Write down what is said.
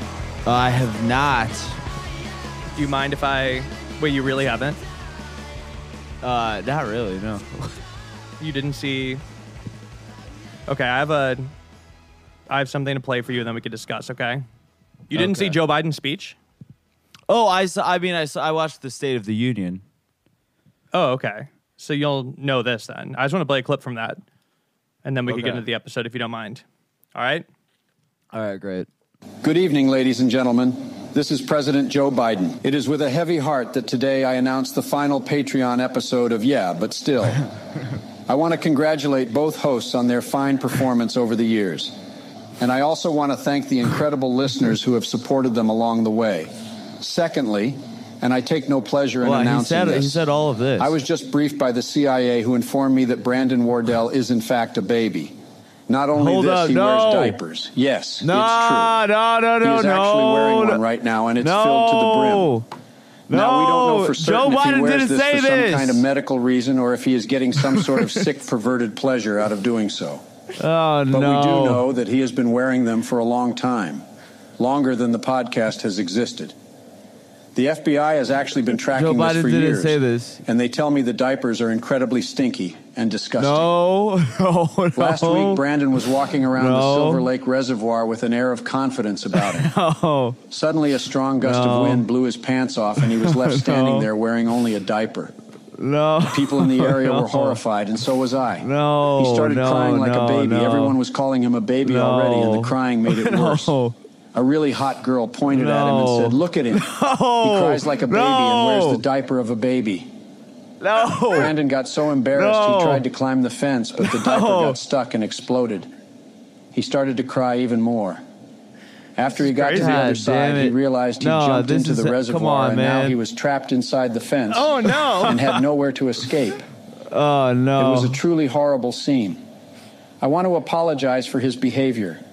I have not. Do you mind if I? Wait, you really haven't? Uh, not really. No. You didn't see? Okay, I have a. I have something to play for you, and then we could discuss. Okay. You didn't see Okay. Joe Biden's speech? Oh, I saw. I mean, I saw. I watched the State of the Union. Oh, okay. So you'll know this then. I just want to play a clip from that, and then we can get Okay. into the episode if you don't mind. All right. All right, great. Good evening, ladies and gentlemen. This is President Joe Biden. It is with a heavy heart that today I announce the final Patreon episode of Yeah, but still. I want to congratulate both hosts on their fine performance over the years. And I also want to thank the incredible listeners who have supported them along the way. Secondly, and I take no pleasure in Well, he announcing said this. he said all of this. I was just briefed by the CIA, who informed me that Brandon Wardell is in fact a baby. Not only Hold this, up, he no. wears diapers. Yes, No, it's true. no, no, no, He is no. actually wearing no. one right now, and it's filled to the brim. No. Now we don't know for Joe certain if Biden he wears didn't this say for this. some kind of medical reason or if he is getting some sort of sick, perverted pleasure out of doing so. oh no. But we do know that he has been wearing them for a long time, longer than the podcast has existed. The FBI has actually been Joe tracking this Biden for didn't years, say this. and they tell me the diapers are incredibly stinky and disgusting. No. No. no. Last week, Brandon was walking around No. the Silver Lake Reservoir with an air of confidence about him. Oh. Suddenly, a strong gust No. of wind blew his pants off, and he was left standing No. there wearing only a diaper. No. People in the area No. were horrified, and so was I. No, He started no, crying like no, a baby. no. Everyone was calling him a baby already, and No. the crying made it worse. No. A really hot girl pointed at him and No. said, Look at him. He cries like a baby and wears the diaper of a baby. No. Brandon got so embarrassed No. he tried to climb the fence, but the diaper No. got stuck and exploded. He started to cry even more. After he got to crazy. the other God damn side, he it. realized he No, jumped this into is- the come reservoir on, and now man. he was trapped inside the fence Oh no. and had nowhere to escape. Oh It no. was a truly horrible scene. I want to apologize for his behavior.